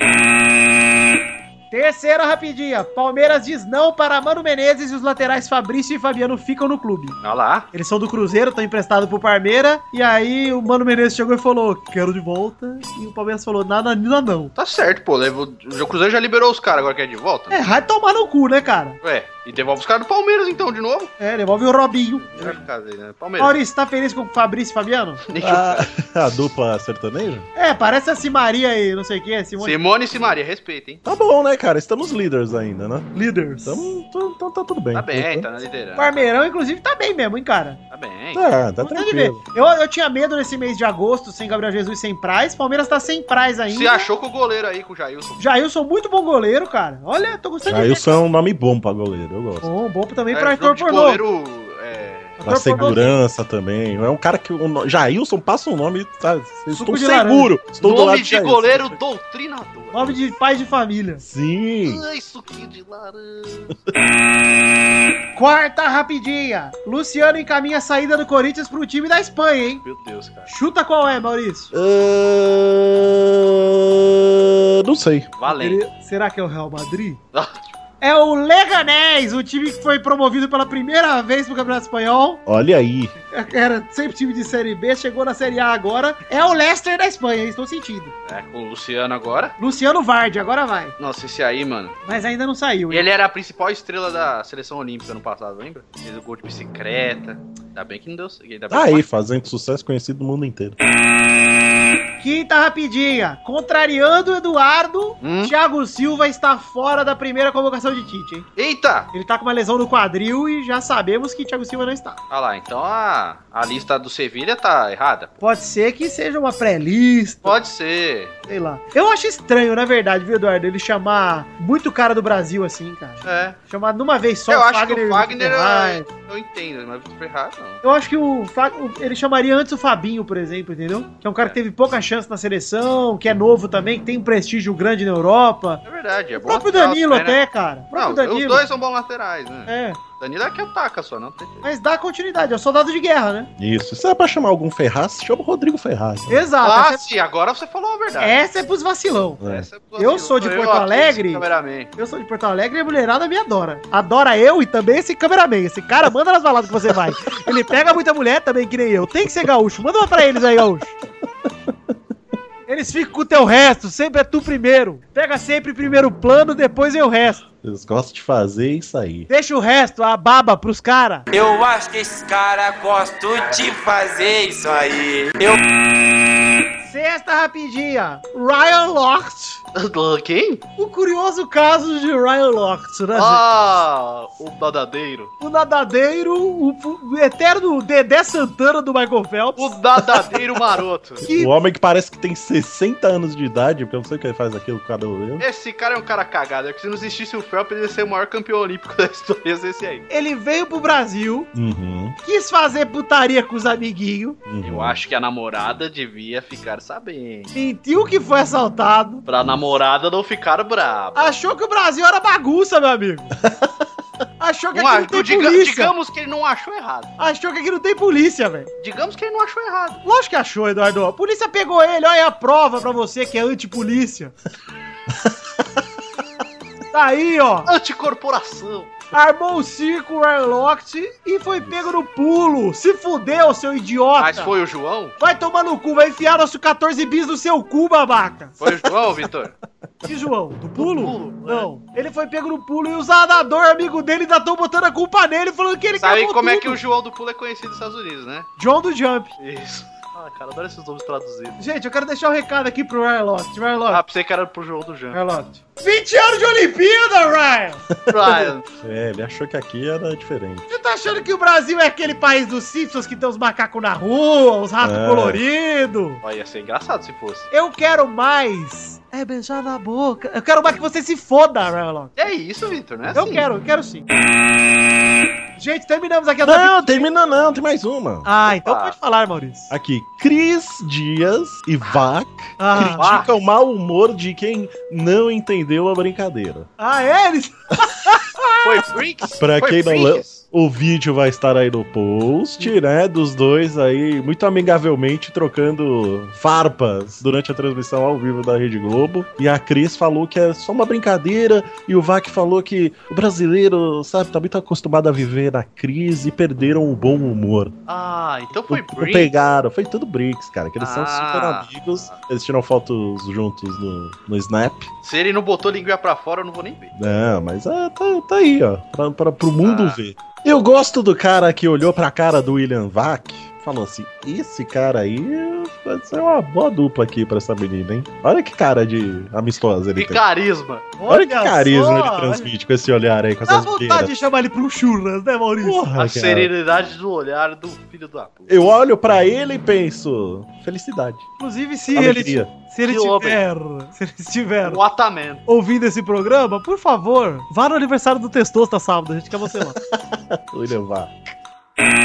Terceira rapidinha. Palmeiras diz não para Mano Menezes e os laterais Fabrício e Fabiano ficam no clube. Olha lá. Eles são do Cruzeiro, estão emprestados pro Palmeira. E aí o Mano Menezes chegou e falou: quero de volta. E o Palmeiras falou: nada, nada, não. Tá certo, pô. Leva... O Cruzeiro já liberou os caras, agora quer de volta? É, vai tomar no cu, né, cara? Ué, e devolve os caras do Palmeiras então, de novo? É, devolve o Robinho. Vai ficar aí, né? Palmeiras. Maurício, tá feliz com o Fabrício e Fabiano? A, Ah, a dupla sertaneja? É, parece a Simaria aí, não sei o que, Simone. Simone e Simaria, respeita, hein? Tá bom, né, cara? Estamos líderes ainda, né? Leaders. Tamo- Então tá, tá tudo bem. Tá bem, tá na liderança. Parmeirão, inclusive, tá bem mesmo, hein, cara? Tá bem. Tá, tá Gostei de ver. tranquilo. Eu, eu tinha medo nesse mês de agosto, sem Gabriel Jesus, sem praz. Palmeiras tá sem praz ainda. Se achou com o goleiro aí, com o Jailson. Jailson, muito bom goleiro, cara. Olha, tô gostando Aí o ver. Sam é um nome bom pra goleiro, eu gosto. Bom, bom também É, pra jogo Arthur de Pornô. goleiro, é, Arthur Pra Pornô. segurança também. É um cara que. O no- Jailson passa um nome. Tá, estou de seguro. Estou do lado Nome de de Jailson. goleiro doutrinador. Nome de pai de família. Sim. Ai, suquinho de laranja. Quarta rapidinha. Luciano encaminha a saída do Corinthians pro time da Espanha, hein? Meu Deus, cara. Chuta qual é, Maurício? Ah, não sei. Valente. Ele- será que é o Real Madrid? Ah. É o Leganés, o time que foi promovido pela primeira vez pro Campeonato Espanhol. Olha aí. Era sempre time de Série B, chegou na Série A agora. É o Leicester da Espanha, hein? estou sentindo. É, com o Luciano agora. Luciano Vardi, agora vai. Nossa, esse aí, mano. Mas ainda não saiu. hein? Ele era a principal estrela da seleção olímpica no passado, lembra? Fez o gol de bicicleta. Ainda bem que não deu. Ainda bem Tá aí, que- fazendo sucesso conhecido no mundo inteiro. Quinta rapidinha. Contrariando o Eduardo, Hum? Thiago Silva está fora da primeira convocação de Tite, hein? Eita! Ele tá com uma lesão no quadril e já sabemos que Thiago Silva não está. Ah lá, então a, a lista do Sevilha tá errada. Pode ser que seja uma pré-lista, Pode ser. sei lá. Eu acho estranho, na verdade, viu, Eduardo, ele chamar muito cara do Brasil assim, cara. É. Chamar de uma vez só eu acho que o é- Wagner. Ferraz. Eu, eu entendo, mas o Ferraz não. Eu acho que o Fa- o- ele chamaria antes o Fabinho, por exemplo, entendeu? Que é um cara que teve pouca chance na seleção, que é novo também, que tem um prestígio grande na Europa. É verdade, é O bom. próprio lateral Danilo também, né? até, cara. O Não, próprio Danilo. os dois são bons laterais, né? É, Danilo é que ataca só, não tem jeito. mas dá continuidade, é o soldado de guerra, né? Isso. Se é pra chamar algum Ferraz, chama o Rodrigo Ferraz. Exato. Ah, essa, sim, agora você falou a verdade. é, essa é pros vacilão. É. Essa é Eu sou de Porto aqui, Alegre. esse cameraman. Eu sou de Porto Alegre e a mulherada me adora. Adora eu e também esse cameraman. Esse cara manda nas baladas que você vai. Ele pega muita mulher também, que nem eu. Tem que ser gaúcho. Manda uma pra eles aí, gaúcho. Eles ficam com o teu resto, sempre é tu primeiro. Pega sempre primeiro plano, depois é o resto. Eles gostam de fazer isso aí. Deixa o resto, a baba pros caras. Eu acho que esse cara gosta de fazer isso aí. Eu Sexta rapidinha. Ryan Lochte. Quem? O curioso caso de Ryan Lochte, né, gente? Ah, o nadadeiro. O nadadeiro, o, o eterno Dedé Santana do Michael Phelps. O nadadeiro maroto. Que- O homem que parece que tem 60 anos de idade, porque eu não sei o que ele faz aquilo com o cabelo dele. Esse cara é um cara cagado. É que se não existisse o Phelps, ele ia ser o maior campeão olímpico da história. Ia ser esse aí. Ele veio pro Brasil, Uhum, quis fazer putaria com os amiguinhos, uhum. Eu acho que a namorada devia ficar sabendo. mentiu que foi assaltado, Pra namorada não ficar brava. achou que o Brasil era bagunça, meu amigo. Achou que Não aqui acho- não tem Um diga- polícia. digamos que ele não achou errado. Achou que aqui não tem polícia, velho. Digamos que ele não achou errado. Lógico que achou, Eduardo. A polícia pegou ele, olha aí a prova pra você que é antipolícia. tá aí, ó. Anticorporação. Armou o circo, o Arloct, e foi pego no pulo. Se fudeu, seu idiota. Mas foi o João? Vai tomar no cu, vai enfiar nosso 14 bis no seu cu, babaca. Foi o João, Vitor? Que João? Do pulo? pulo, Não. Ele foi pego no pulo e o nadador, amigo dele, ainda estão botando a culpa nele, falando que ele Sabe cagou como é que tudo. o João do Pulo é conhecido nos Estados Unidos, né? John do Jump. Isso. Ah, cara, adoro esses nomes traduzidos. Gente, eu quero deixar um recado aqui pro Arloct. Ah, Arloct. pensei que era pro João do Jean. Arloct. 20 anos de Olimpíada, Ryan! Brian. É, ele achou que aqui era diferente. Você tá achando que o Brasil é aquele país dos Simpsons que tem os macacos na rua, os ratos É. coloridos? Ó, ia ser engraçado se fosse. Eu quero mais. É beijar na boca. Eu quero mais que você se foda, Ryan Locke. É isso, Victor, né? Eu quero, eu quero sim. Gente, terminamos aqui a Não, termina não, tem mais uma. Ah, então Opa. pode falar, Maurício. Aqui, Cris Dias e Vac Ah, Vac. criticam o mau humor de quem não entendeu a brincadeira. ah, é? Eles... Foi Freaks? Pra Foi quem não leu- Freaks? O vídeo vai estar aí no post, né? Dos dois aí, muito amigavelmente, trocando farpas durante a transmissão ao vivo da Rede Globo. E a Cris falou que é só uma brincadeira, e o Vac falou que o brasileiro, sabe, tá muito acostumado a viver na crise e perderam o bom humor. Ah, então O, foi o Brinks. pegaram, foi tudo Brinks, cara, que eles são super Ah. amigos, eles tiram fotos juntos no, no Snap. Se ele não botou linguinha pra fora, eu não vou nem ver. Não, mas ah, tá, tá aí, ó. Pra, pra, pro mundo Ah. ver. Eu gosto do cara que olhou pra cara do William Vac. Falou assim: esse cara aí pode ser uma boa dupla aqui pra essa menina, hein? Olha que cara de amistosa ele E tem. carisma. Olha que carisma só, ele transmite com esse olhar aí, com Dá essas vontade beiras. de chamar ele pra um churras, né, Maurício? Porra, a Ah, cara. serenidade do olhar do filho da puta. Eu olho pra ele e penso: felicidade. Inclusive, se ele, alegria. se ele Que tiver, se ele estiver O Ataman. ouvindo esse programa, por favor, vá no aniversário do Testosta sábado, a gente quer você lá. William Vac.